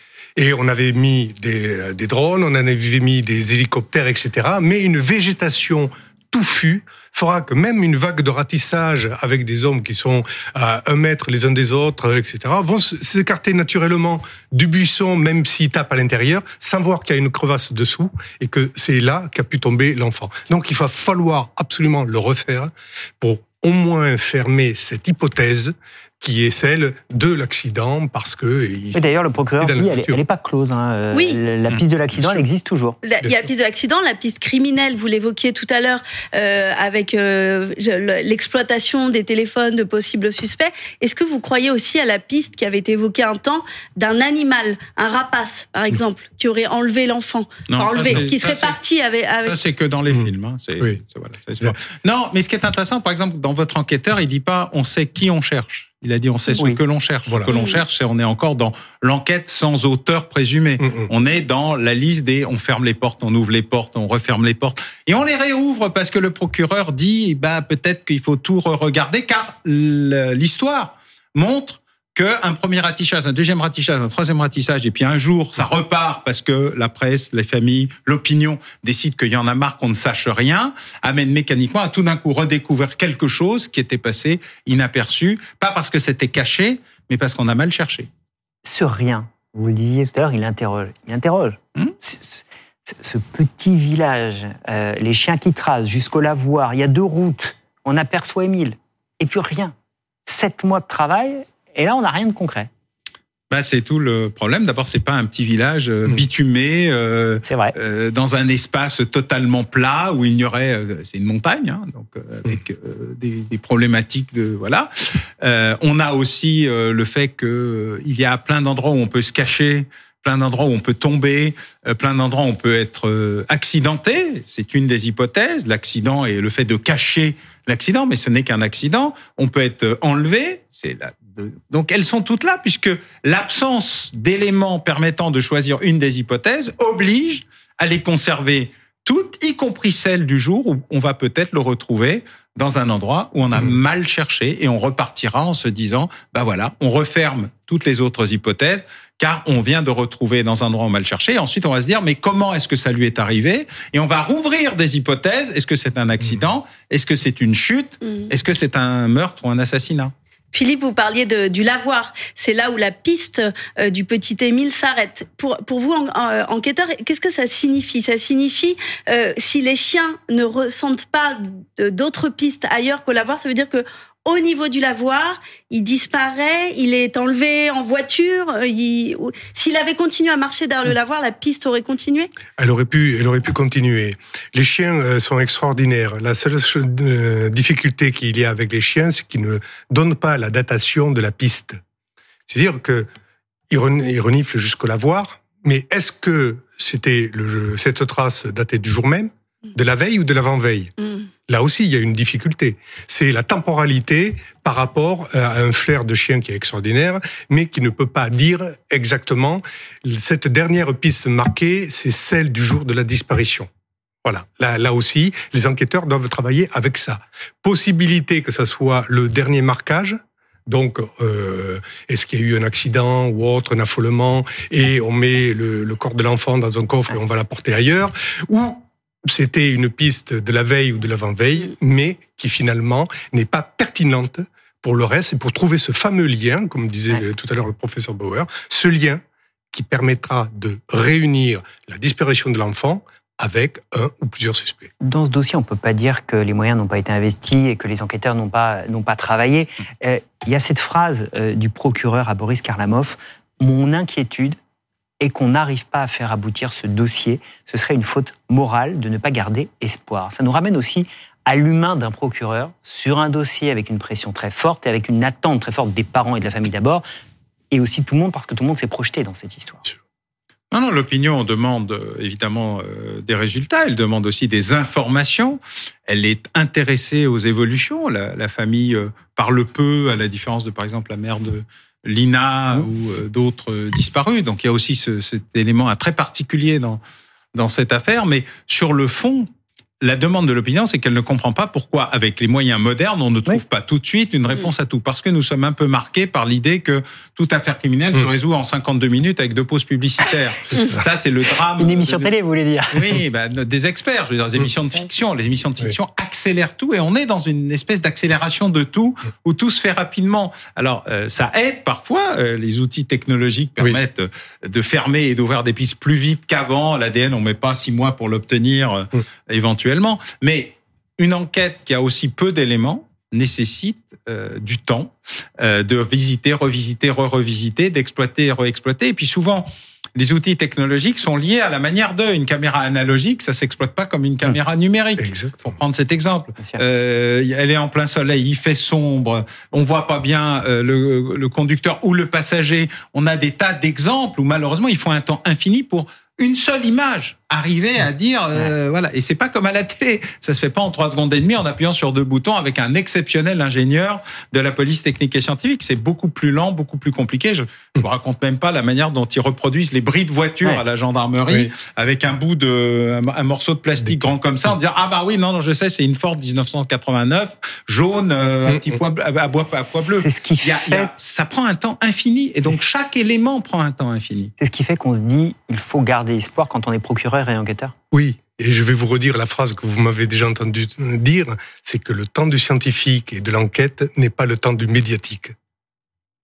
Et on avait mis des, des, drones, on avait mis des hélicoptères, etc. Mais une végétation touffue fera que même une vague de ratissage avec des hommes qui sont à un mètre les uns des autres, etc., vont s'écarter naturellement du buisson, même s'ils tapent à l'intérieur, sans voir qu'il y a une crevasse dessous et que c'est là qu'a pu tomber l'enfant. Donc il va falloir absolument le refaire pour au moins fermer cette hypothèse qui est celle de l'accident parce que. Et d'ailleurs, le procureur dit elle n'est pas close. Hein. Euh, oui. La piste de l'accident, elle existe toujours. il y a la piste de l'accident, la piste criminelle, vous l'évoquiez tout à l'heure, euh, avec euh, l'exploitation des téléphones de possibles suspects. Est-ce que vous croyez aussi à la piste qui avait été évoquée un temps d'un animal, un rapace, par exemple, qui aurait enlevé l'enfant, enlevé, qui serait parti avec, avec, Ça, c'est que dans les Mmh. films. Hein. Oui. Voilà, non, mais ce qui est intéressant, par exemple, dans votre enquêteur, il dit pas on sait qui on cherche. Il a dit on sait ce Oui. que l'on cherche. Voilà. Ce que l'on cherche, c'est on est encore dans l'enquête sans auteur présumé. Mm, mm. On est dans la liste des on ferme les portes, on ouvre les portes, on referme les portes et on les réouvre parce que le procureur dit bah peut-être qu'il faut tout regarder car l'histoire montre qu'un premier ratissage, un deuxième ratissage, un troisième ratissage, et puis un jour, ça repart parce que la presse, les familles, l'opinion décident qu'il y en a marre qu'on ne sache rien, amène mécaniquement à tout d'un coup redécouvrir quelque chose qui était passé inaperçu, pas parce que c'était caché, mais parce qu'on a mal cherché. Ce rien, vous le disiez tout à l'heure, il interroge. Il interroge. Hmm ce, ce- ce petit village, euh, les chiens qui tracent jusqu'au lavoir, il y a deux routes, on aperçoit Émile, et puis rien. Sept mois de travail, et là, on n'a rien de concret. Bah, c'est tout le problème. D'abord, c'est pas un petit village euh, Mm. bitumé euh, vrai. euh, dans un espace totalement plat où il n'y aurait, euh, c'est une montagne, hein, donc euh, avec euh, des, des problématiques de voilà. Euh, on a aussi euh, le fait que il y a plein d'endroits où on peut se cacher, plein d'endroits où on peut tomber, euh, plein d'endroits où on peut être euh, accidenté. C'est une des hypothèses. L'accident et le fait de cacher l'accident, mais ce n'est qu'un accident. On peut être enlevé. C'est la donc elles sont toutes là puisque l'absence d'éléments permettant de choisir une des hypothèses oblige à les conserver toutes, y compris celles du jour où on va peut-être le retrouver dans un endroit où on a Mhm. mal cherché et on repartira en se disant, bah voilà, on referme toutes les autres hypothèses car on vient de retrouver dans un endroit où on a mal cherché. Et ensuite, on va se dire, mais comment est-ce que ça lui est arrivé? Et on va rouvrir des hypothèses. Est-ce que c'est un accident? Est-ce que c'est une chute? Mm. Est-ce que c'est un meurtre ou un assassinat? Philippe, vous parliez de, du lavoir. C'est là où la piste euh, du petit Émile s'arrête. Pour, pour vous, en- enquêteur, qu'est-ce que ça signifie? Ça signifie, euh, si les chiens ne ressentent pas d'autres pistes ailleurs qu'au lavoir, ça veut dire que au niveau du lavoir, il disparaît, il est enlevé en voiture. euh, S'il avait continué à marcher derrière le lavoir, la piste aurait continué? Elle aurait pu, elle aurait pu continuer. Les chiens euh, sont extraordinaires. La seule euh, difficulté qu'il y a avec les chiens, c'est qu'ils ne donnent pas la datation de la piste. C'est-à-dire que ils ren- ils reniflent jusqu'au lavoir, mais est-ce que c'était cette trace datée du jour même, de la veille ou de l'avant-veille Mm. Là aussi, il y a une difficulté. C'est la temporalité par rapport à un flair de chien qui est extraordinaire, mais qui ne peut pas dire exactement cette dernière piste marquée, c'est celle du jour de la disparition. Voilà. Là, là aussi, les enquêteurs doivent travailler avec ça. Possibilité que ça soit le dernier marquage. Donc, euh, est-ce qu'il y a eu un accident ou autre, un affolement, et on met le, le corps de l'enfant dans un coffre et on va l'apporter ailleurs, ou c'était une piste de la veille ou de l'avant-veille, mais qui finalement n'est pas pertinente pour le reste et pour trouver ce fameux lien, comme disait Ouais. tout à l'heure le professeur Bauer, ce lien qui permettra de réunir la disparition de l'enfant avec un ou plusieurs suspects. Dans ce dossier, on ne peut pas dire que les moyens n'ont pas été investis et que les enquêteurs n'ont pas, n'ont pas travaillé. Euh, Il y a cette phrase euh, du procureur à Boris Karlamov Mon inquiétude est qu'on n'arrive pas à faire aboutir ce dossier. Ce serait une faute morale de ne pas garder espoir. Ça nous ramène aussi à l'humain d'un procureur sur un dossier avec une pression très forte et avec une attente très forte des parents et de la famille d'abord, et aussi tout le monde parce que tout le monde s'est projeté dans cette histoire. Non, non, l'opinion demande euh, évidemment euh, des résultats, elle demande aussi des informations, elle est intéressée aux évolutions. La, la famille euh, parle peu, à la différence de, par exemple, la mère de Lina Mmh. ou euh, d'autres euh, disparus. Donc il y a aussi ce, cet élément très particulier dans, dans cette affaire. Mais sur le fond, la demande de l'opinion, c'est qu'elle ne comprend pas pourquoi, avec les moyens modernes, on ne trouve Oui. pas tout de suite une réponse à tout. Parce que nous sommes un peu marqués par l'idée que toute affaire criminelle se Mm. résout en 52 minutes avec deux pauses publicitaires. ça, c'est le drame. Une émission de- télé, vous voulez dire oui, bah, des experts, je veux dire, des émissions de fiction. Les émissions de fiction accélèrent tout et on est dans une espèce d'accélération de tout où tout se fait rapidement. Alors, euh, ça aide parfois. euh, les outils technologiques permettent euh, de fermer et d'ouvrir des pistes plus vite qu'avant. L'ADN, on met pas six mois pour l'obtenir euh, Mm. Mais une enquête qui a aussi peu d'éléments nécessite euh, du temps euh, de visiter, revisiter, re-revisiter, d'exploiter, re-exploiter. Et puis souvent, les outils technologiques sont liés à la manière de. Une caméra analogique, ça s'exploite pas comme une caméra numérique. Exactement. Pour prendre cet exemple, euh, elle est en plein soleil, il fait sombre, on voit pas bien euh, le, le conducteur ou le passager. On a des tas d'exemples où malheureusement il faut un temps infini pour une seule image arriver à dire euh, voilà. Et c'est pas comme à la télé. Ça se fait pas en trois secondes et demie en appuyant sur deux boutons avec un exceptionnel ingénieur de la police technique et scientifique. C'est beaucoup plus lent beaucoup plus compliqué. Je, je vous raconte même pas la manière dont ils reproduisent les bris de voiture Ouais. à la gendarmerie Oui. avec un bout de un, un morceau de plastique grand comme ça en disant ah bah oui non non je sais c'est une Ford 1989 jaune euh, un Mm, petit mm. poids bleu- à bois à pois bleu. C'est ce qui y a- y fait a- ça prend un temps infini et donc chaque élément prend un temps infini. C'est ce qui fait qu'on se dit il faut garder espoir quand on est procureur et enquêteur? Oui, et je vais vous redire la phrase que vous m'avez déjà entendu dire, c'est que le temps du scientifique et de l'enquête n'est pas le temps du médiatique.